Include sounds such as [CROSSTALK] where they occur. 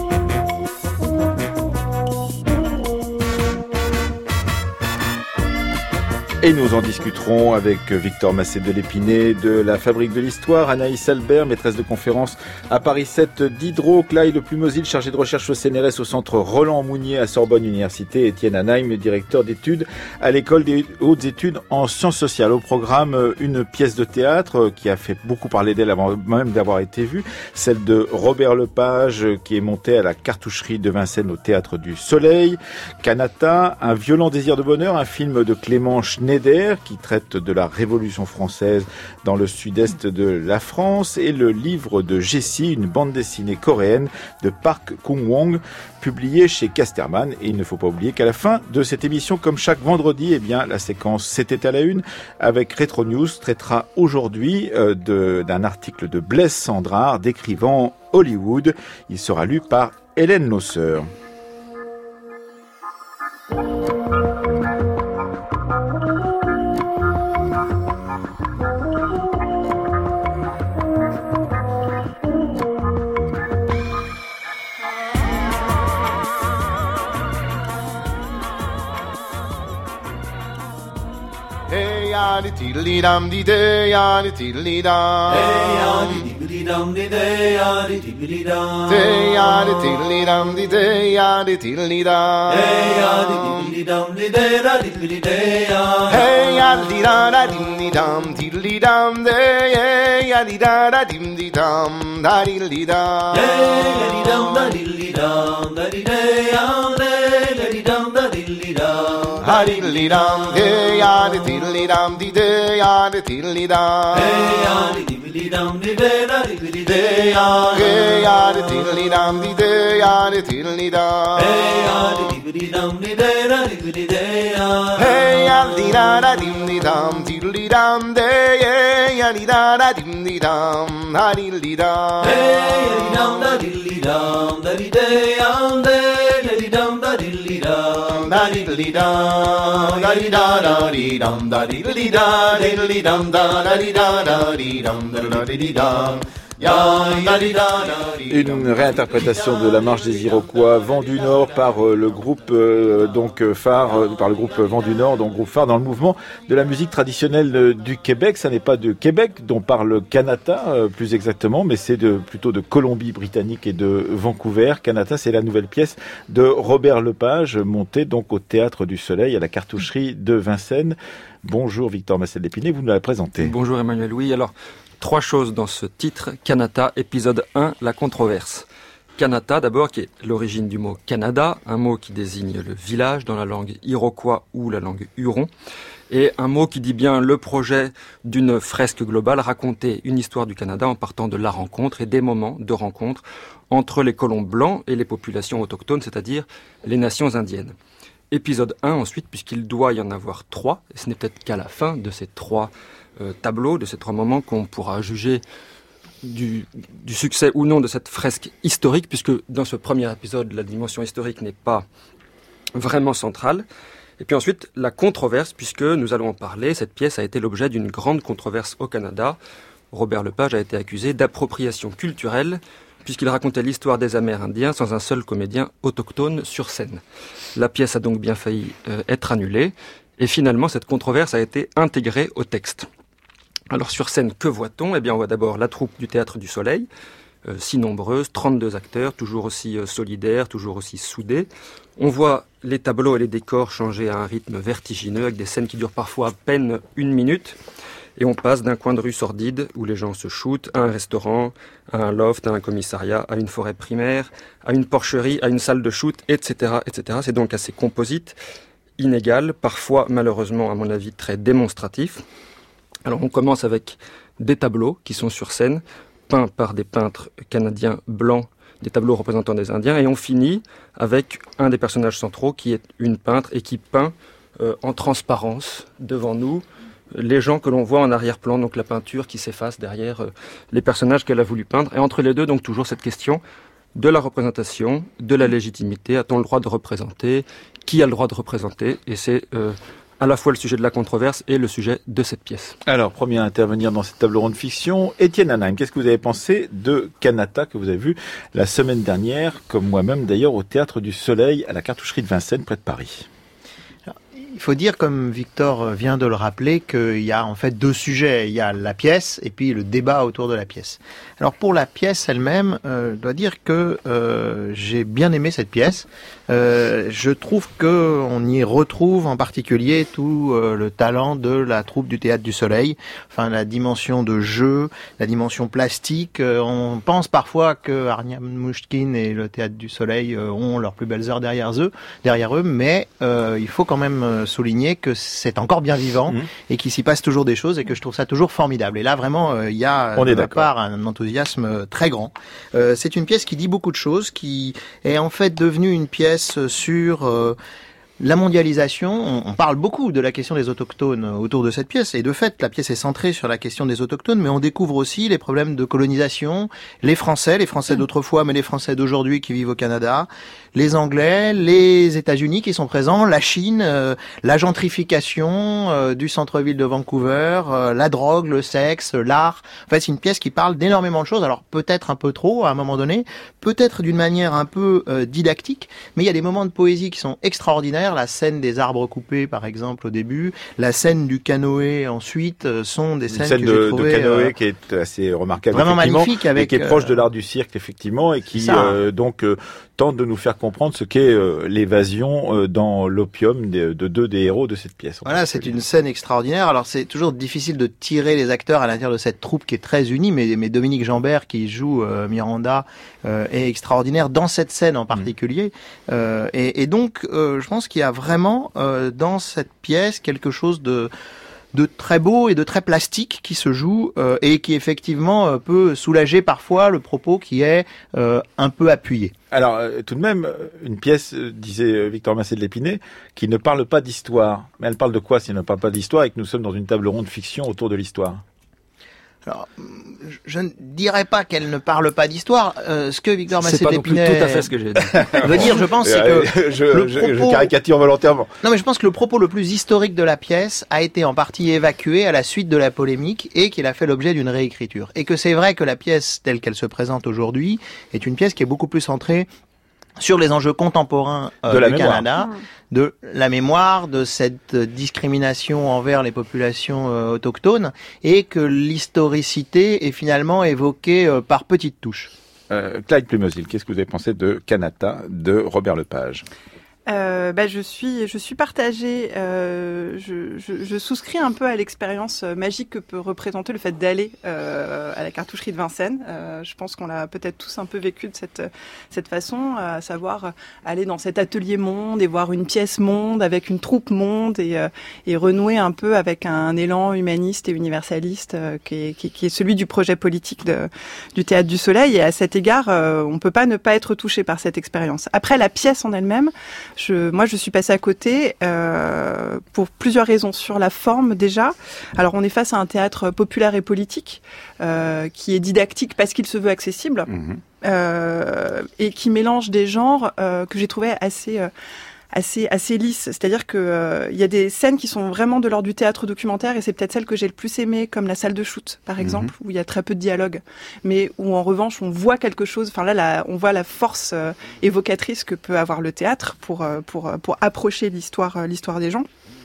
Et nous en discuterons avec Victor Massé de l'Épinay de la Fabrique de l'Histoire, Anaïs Albert, maîtresse de conférence à Paris 7 d'Hydro, Clyde Plumosil, chargé de recherche au CNRS au centre Roland Mounier à Sorbonne Université, Étienne Anaïm, directeur d'études à l'école des hautes études en sciences sociales. Au programme, une pièce de théâtre qui a fait beaucoup parler d'elle avant même d'avoir été vue, celle de Robert Lepage qui est montée à la cartoucherie de Vincennes au Théâtre du Soleil, Canata, Un violent désir de bonheur, un film de Clément Schneider qui traite de la Révolution française dans le sud-est de la France et le livre de Jessie, une bande dessinée coréenne de Park Kung-wong publié chez Casterman. Et il ne faut pas oublier qu'à la fin de cette émission, comme chaque vendredi, eh bien, la séquence C'était à la une avec Retro News traitera aujourd'hui euh, d'un article de Blaise Sandrard décrivant Hollywood. Il sera lu par Hélène Nosser. Di tiddly dum di day ya di tiddly dum day ya di tiddly dum di day ya di tiddly dum day ya di tiddly dum di day ya di tiddly dum day ya di tiddly dum di day da tiddly day ya hey ya di da da dim di dum tiddly dum day ya di da da dim di dum da diddly dum hey ya di dum da diddly dum da di day Diddly dum, hey yaddy diddly dum, dee day yaddy diddly dum. Hey yaddy diddly dum, dee day diddly day yaddy. Hey yaddy diddly dum, dee day yaddy diddly dum. Hey yaddy diddly dum, dee day diddly day yaddy. Hey yaddy da da diddly dum, diddly dum, day yaddy da da diddly dum, da diddly dum. Hey yaddy dum da diddly dum, da dee day yaddy, da dee dum da diddly dum da diddly dum da di da da di dum da diddly da diddly dum da da di da da di dum da da di dum Une réinterprétation de la marche des Iroquois Vent du Nord par euh, le groupe euh, donc euh, phare par le groupe Vent du Nord donc groupe phare dans le mouvement de la musique traditionnelle du Québec. Ça n'est pas de Québec dont parle Canada plus exactement mais c'est plutôt de Colombie-Britannique et de Vancouver. Canada c'est la nouvelle pièce de Robert Lepage montée donc au théâtre du Soleil à la cartoucherie de Vincennes. Bonjour Victor Massel d'Épinay vous nous la présentez. Bonjour Emmanuel. Oui alors Trois choses dans ce titre, Kanata, épisode 1, la controverse. Kanata d'abord, qui est l'origine du mot Canada, un mot qui désigne le village dans la langue iroquois ou la langue huron, et un mot qui dit bien le projet d'une fresque globale, raconter une histoire du Canada en partant de la rencontre et des moments de rencontre entre les colons blancs et les populations autochtones, c'est-à-dire les nations indiennes. Épisode 1 ensuite, puisqu'il doit y en avoir trois, et ce n'est peut-être qu'à la fin de ces trois euh, tableau, de ces trois moments, qu'on pourra juger du, succès ou non de cette fresque historique, puisque dans ce premier épisode, la dimension historique n'est pas vraiment centrale. Et puis ensuite, la controverse, puisque nous allons en parler, cette pièce a été l'objet d'une grande controverse au Canada. Robert Lepage a été accusé d'appropriation culturelle, puisqu'il racontait l'histoire des Amérindiens sans un seul comédien autochtone sur scène. La pièce a donc bien failli euh, être annulée, et finalement cette controverse a été intégrée au texte. Alors sur scène, que voit-on? Eh bien, on voit d'abord la troupe du Théâtre du Soleil, euh, si nombreuse, 32 acteurs, toujours aussi euh, solidaires, toujours aussi soudés. On voit les tableaux et les décors changer à un rythme vertigineux, avec des scènes qui durent parfois à peine une minute. Et on passe d'un coin de rue sordide, où les gens se shootent, à un restaurant, à un loft, à un commissariat, à une forêt primaire, à une porcherie, à une salle de shoot, etc. etc. C'est donc assez composite, inégal, parfois malheureusement, à mon avis, très démonstratif. Alors on commence avec des tableaux qui sont sur scène, peints par des peintres canadiens blancs, des tableaux représentant des Indiens, et on finit avec un des personnages centraux qui est une peintre et qui peint euh, en transparence devant nous les gens que l'on voit en arrière-plan, donc la peinture qui s'efface derrière les personnages qu'elle a voulu peindre. Et entre les deux, donc toujours cette question de la représentation, de la légitimité. A-t-on le droit de représenter? Qui a le droit de représenter? Et c'est à la fois le sujet de la controverse et le sujet de cette pièce. Alors, premier à intervenir dans cette table ronde fiction, Étienne Anheim, qu'est-ce que vous avez pensé de Canata que vous avez vu la semaine dernière, comme moi-même d'ailleurs, au Théâtre du Soleil à la cartoucherie de Vincennes près de Paris? Il faut dire, comme Victor vient de le rappeler, qu'il y a en fait deux sujets. Il y a la pièce et puis le débat autour de la pièce. Alors pour la pièce elle-même, euh, je dois dire que euh, j'ai bien aimé cette pièce. Euh, je trouve que on y retrouve en particulier tout le talent de la troupe du Théâtre du Soleil. Enfin, la dimension de jeu, la dimension plastique. on pense parfois que Arniam Mouchkine et le Théâtre du Soleil ont leurs plus belles heures derrière eux, derrière eux, mais il faut quand même souligner que c'est encore bien vivant mmh. et qu'il s'y passe toujours des choses et que je trouve ça toujours formidable. Et là, vraiment, il y a on de ma part un enthousiasme euh, très grand. Euh, c'est une pièce qui dit beaucoup de choses, qui est en fait devenue une pièce sur euh, la mondialisation, on, parle beaucoup de la question des autochtones autour de cette pièce, et de fait, la pièce est centrée sur la question des autochtones, mais on découvre aussi les problèmes de colonisation, les Français, les Français d'autrefois, mais les Français d'aujourd'hui qui vivent au Canada, les Anglais, les États-Unis qui sont présents, la Chine, euh, la gentrification euh, du centre-ville de Vancouver, euh, la drogue, le sexe, l'art. En fait, c'est une pièce qui parle d'énormément de choses, alors peut-être un peu trop à un moment donné, peut-être d'une manière un peu didactique, mais il y a des moments de poésie qui sont extraordinaires la scène des arbres coupés, par exemple, au début, la scène du canoë ensuite, euh, sont des scènes scène de, de, canoë euh, qui est assez remarquable, vraiment magnifique, avec et qui est proche de euh, l'art du cirque, effectivement, et qui donc tente de nous faire comprendre ce qu'est l'évasion dans l'opium de, deux des héros de cette pièce. Voilà, c'est une scène extraordinaire. Alors c'est toujours difficile de tirer les acteurs à l'intérieur de cette troupe qui est très unie, mais, mais Dominique Jambert qui joue Miranda est extraordinaire dans cette scène en particulier. Et, et, donc, je pense qu'il y a vraiment euh, dans cette pièce quelque chose de de très beau et de très plastique qui se joue euh, et qui effectivement euh, peut soulager parfois le propos qui est un peu appuyé. Alors tout de même, une pièce, disait Victor Massé de l'Épinay, qui ne parle pas d'histoire. Mais elle parle de quoi si elle ne parle pas d'histoire et que nous sommes dans une table ronde fiction autour de l'histoire? Alors, je ne dirais pas qu'elle ne parle pas d'histoire. Euh, ce que Victor Massé d'Épinay tout à fait ce que j'ai dit. [LAUGHS] veut dire, je pense, c'est que je, le propos... je, caricature volontairement. Non, mais je pense que le propos le plus historique de la pièce a été en partie évacué à la suite de la polémique et qu'il a fait l'objet d'une réécriture. Et que c'est vrai que la pièce telle qu'elle se présente aujourd'hui est une pièce qui est beaucoup plus centrée sur les enjeux contemporains euh, de du Canada, de la mémoire, de cette discrimination envers les populations euh, autochtones, et que l'historicité est finalement évoquée euh, par petites touches. Clyde Plumosil, qu'est-ce que vous avez pensé de Canada de Robert Lepage? Euh, bah, je suis je suis partagée. Euh, je, je, je, souscris un peu à l'expérience euh, magique que peut représenter le fait d'aller euh, à la cartoucherie de Vincennes. Euh, je pense qu'on l'a peut-être tous un peu vécu de cette cette façon, à savoir aller dans cet atelier monde et voir une pièce monde avec une troupe monde et, et renouer un peu avec un élan humaniste et universaliste qui est, qui, est celui du projet politique de, du théâtre du Soleil. Et à cet égard, on peut pas ne pas être touché par cette expérience. Après la pièce en elle-même. Je, moi, je suis passée à côté euh, pour plusieurs raisons. Sur la forme, déjà. Alors, on est face à un théâtre populaire et politique euh, qui est didactique parce qu'il se veut accessible euh, et qui mélange des genres euh, que j'ai trouvé assez euh, assez assez lisse. C'est-à-dire que euh, il y a des scènes qui sont vraiment de l'ordre du théâtre documentaire et c'est peut-être celle que j'ai le plus aimée, comme la salle de shoot par mhm. exemple, où il y a très peu de dialogue, mais où en revanche on voit quelque chose. Enfin là, on voit la force euh, évocatrice que peut avoir le théâtre pour euh, pour pour approcher l'histoire l'histoire des gens.